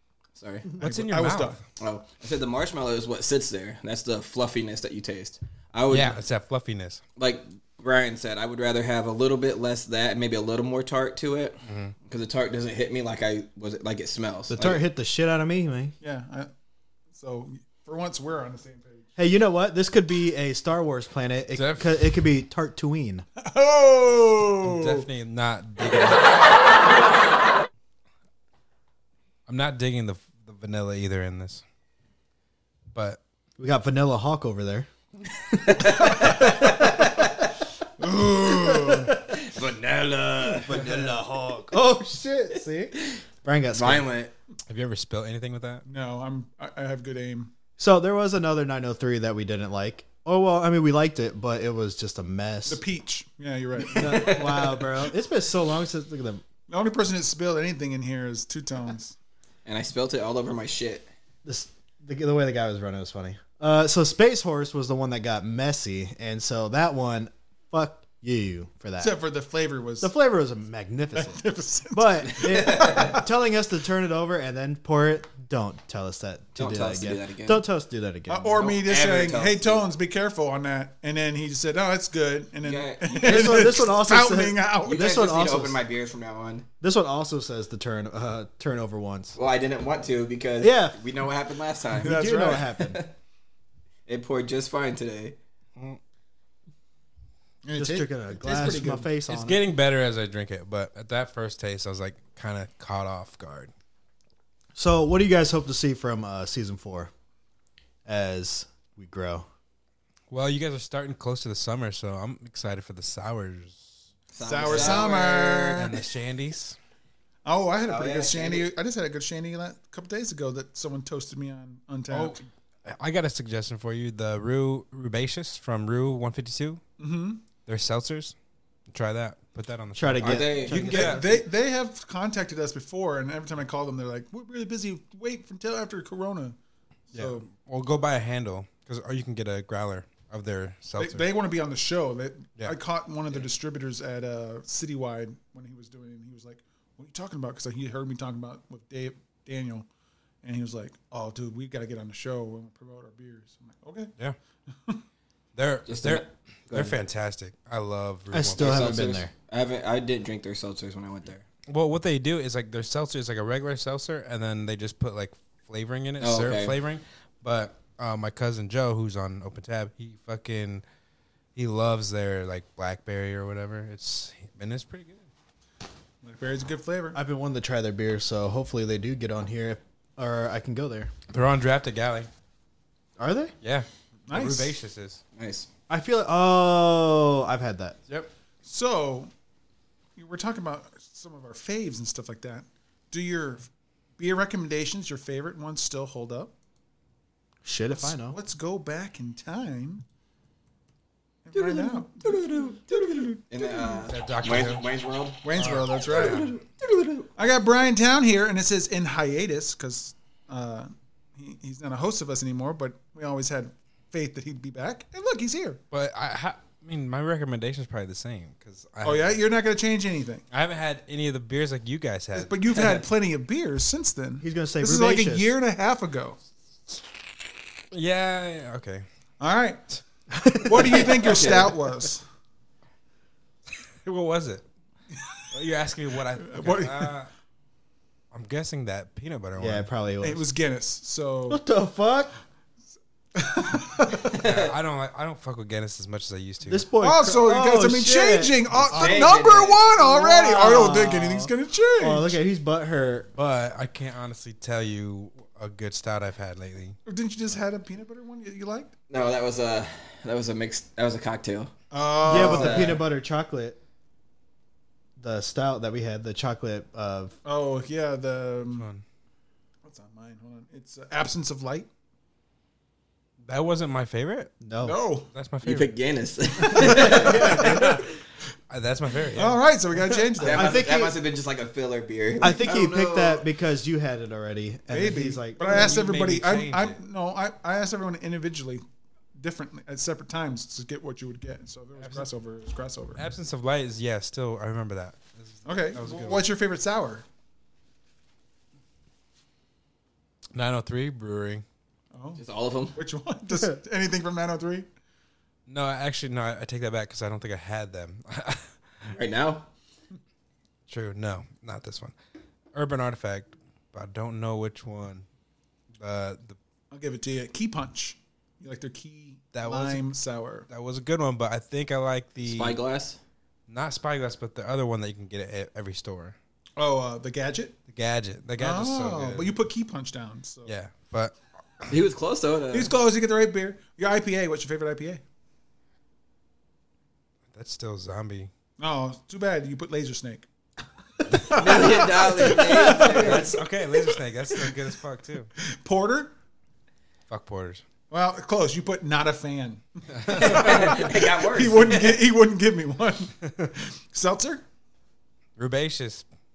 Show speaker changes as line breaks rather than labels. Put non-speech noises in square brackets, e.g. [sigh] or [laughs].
Sorry.
What's in your
I was
mouth?
done.
Oh, I said the marshmallow is what sits there. That's the fluffiness that you taste. I would,
Yeah, it's that fluffiness.
like Brian said, I would rather have a little bit less that, and maybe a little more tart to it, because the tart doesn't hit me like I was like it smells.
The tart hit the shit out of me, man.
Yeah. I, so for once, we're on the same page.
Hey, you know what? This could be a Star Wars planet. It,
Def-
could, it could be Tartuine.
Oh,
Definitely not digging.
[laughs]
I'm not digging the, the vanilla either in this. But
We got Vanilla Hawk over there.
vanilla,
[laughs]
vanilla hog,
Oh shit! See, Brian got scared.
violent.
have you ever spilled anything with that?
no, I'm. I, I have good aim.
So there was another 903 that we didn't like. Oh well, I mean we liked it, but it was just a mess. [laughs]
The peach. Yeah, you're right.
wow, bro, it's been so long since look at them.
the only person that spilled anything in here is two tones.
And I spilt it all over my shit.
This the, the way the guy was running was funny. Uh, so Space Horse was the one that got messy, and so that one, fuck you for that.
Except for the flavor was.
the flavor was
[laughs]
magnificent,
magnificent.
but it, telling us to turn it over and then pour it, don't tell us that to,
Don't
do,
tell
that
us to
again.
do that again.
Don't tell us to do that again.
Uh, or me just
ever
saying,
tell
"Hey
us.
Tones, be careful on that," and then he just said, "Oh, it's good." And then [laughs]
Yeah.
and
This one- this
it's
one also said-
toning out.
You
This
guys
one
just need to
also
open
is-
my beers from now on.
this one also says the turn uh, turn over once.
Well, I didn't want to because
Yeah.
we know what happened last time.
Yeah. That's
you know
right.
what [laughs] happened.
It poured just fine today.
And it
Just
ta-
drinking a glass with
pretty
my
good.
face
It's
on. it.
getting better as I drink it, but at that first taste, I was like kind of caught off guard.
So, what do you guys hope to see from uh, season four as we grow?
Well, you guys are starting close to the summer, so I'm excited for the sours
sour summer.
and the shandies.
Oh, I had a pretty
yeah,
good shandy. I just had a good shandy a couple days ago that someone toasted me on
Oh,
untapped.
[laughs] I got a suggestion for you. The Rue Rubaceous from Rue 152. Mm-hmm. They're seltzers. Try that. Put that on the
Try to
Are
get.
they?
You can
They,
get
they they have contacted us before, and every time I call them, they're like, "We're really busy. Wait until after Corona." So
Well, go buy a handle because, or you can get a growler of their
they,
seltzer.
they want to be on the show. They,
Yeah.
I caught one of the distributors at uh, Citywide when he was doing it. And he was like, "What are you talking about?" Because he heard me talking about with Dave Daniel, and he was like, "Oh, dude, we got to get on the show and promote our beers." I'm like, "Okay."
yeah, [laughs] they're
Just a-
they're
go
they're fantastic. I love. Rue
I still haven't been
Seltzers.
there.
I haven't. I didn't drink their seltzers when I went there.
Well, what they do is like their seltzer is like a regular seltzer, and then they just put like flavoring in it,
Oh,
syrup
okay.
flavoring. But uh, my cousin Joe, who's on Open Tab, he fucking he loves their like blackberry or whatever. It's and it's pretty good.
Blackberry's a good flavor.
I've been wanting to try their beer, so hopefully they do get on here, or I can go there.
They're on draft at Galley.
Are they?
Yeah,
Nice.
Rubaceous is.
Nice.
I feel. Oh, I've had that.
Yep.
So, you we're talking about some of our faves and stuff like that. Do your beer recommendations, your favorite ones, still hold up?
Shit, if I know.
Let's go back in time and find out.
In the uh,
That Dr.
Wayne's,
Who.
Wayne's World.
Wayne's World, that's right. I got Brian Town here, and it says in hiatus because uh, he, he's not a host of us anymore, but we always had faith that he'd be back. And look, he's here.
But I, ha- I mean, my recommendation is probably the same because I,
Oh, yeah, you're not going to change anything.
I haven't had any of the beers like you guys had.
But you've had plenty of beers since then.
He's gonna say
this is like a
Rubaceous.
year and a half ago.
yeah, yeah, okay. [laughs]
All right. What do you think
[laughs]
your stout was?
What
[laughs]
was it? You're asking me what I. okay,
What-
uh, I'm guessing that peanut butter
Yeah,
one.
[laughs] it probably was.
It was Guinness. So
[laughs] What the fuck? Oh,
[laughs]
Yeah, I don't like. I don't fuck with Guinness as much as I used to.
This boy.
Oh, so you guys, I
oh,
mean,
shit.
changing. Uh, the
Changing
number
it.
one already. I don't think
Wow.
anything's going to
Oh,
change.
look at he's butt hurt.
but I can't honestly tell you a good stout I've had lately.
Didn't you just had a peanut butter one you, you liked?
No, that was a that was a mixed. That was a cocktail.
Oh,
yeah, but the
uh,
peanut butter chocolate, the stout that we had, the chocolate of
Oh yeah, the um,
on.
what's on mine? Hold on, it's uh, absence of light.
That wasn't my favorite.
no.
No.
That's my
You
favorite.
picked [laughs] Guinness.
Uh, That's my favorite. Yeah.
All right, so we got to change
that
[laughs]
that.
must,
think
that
he-
must have been just like a filler beer.
I think he
don't
picked
know.
that because you had it already, and then
Maybe,
he's like,
but I asked
you made
everybody.
me
I,
change
I
it.
no, I, I asked everyone individually, differently at separate times to get what you would get. So if there was crossover, it was crossover.
Absence of light is yeah. Still, I remember that. It's-
Okay. What's your favorite sour?
903 Brewery.
Just all of them.
Which one? [laughs] Just
[laughs]
anything from 903?
No, actually, no. I take that back because I don't think I had them. [laughs]
Right now,
True. No, not this one. Urban Artifact. But I don't know which one. Uh, the,
I'll give it to you. Key Punch. You like their key
That was-
lime sour.
that was a good one, but I think I like the
Spyglass.
not Spyglass, but the other one that you can get at every store.
Oh, uh, the gadget?
The gadget. The gadget's so
Oh,
good.
but you put Key Punch down. So.
yeah, but
He was close though. To,
He's close. You get the right beer. Your IPA. What's your favorite IPA?
that's still zombie.
Oh, too bad you put Laser Snake.
million dollars. man.
That's okay. Laser Snake. That's still good as fuck too.
Porter?
Fuck porters.
Well, close. You put not a fan. [laughs]
it got worse.
He wouldn't. Get, he wouldn't give me one. [laughs] Seltzer.
Rubaceous.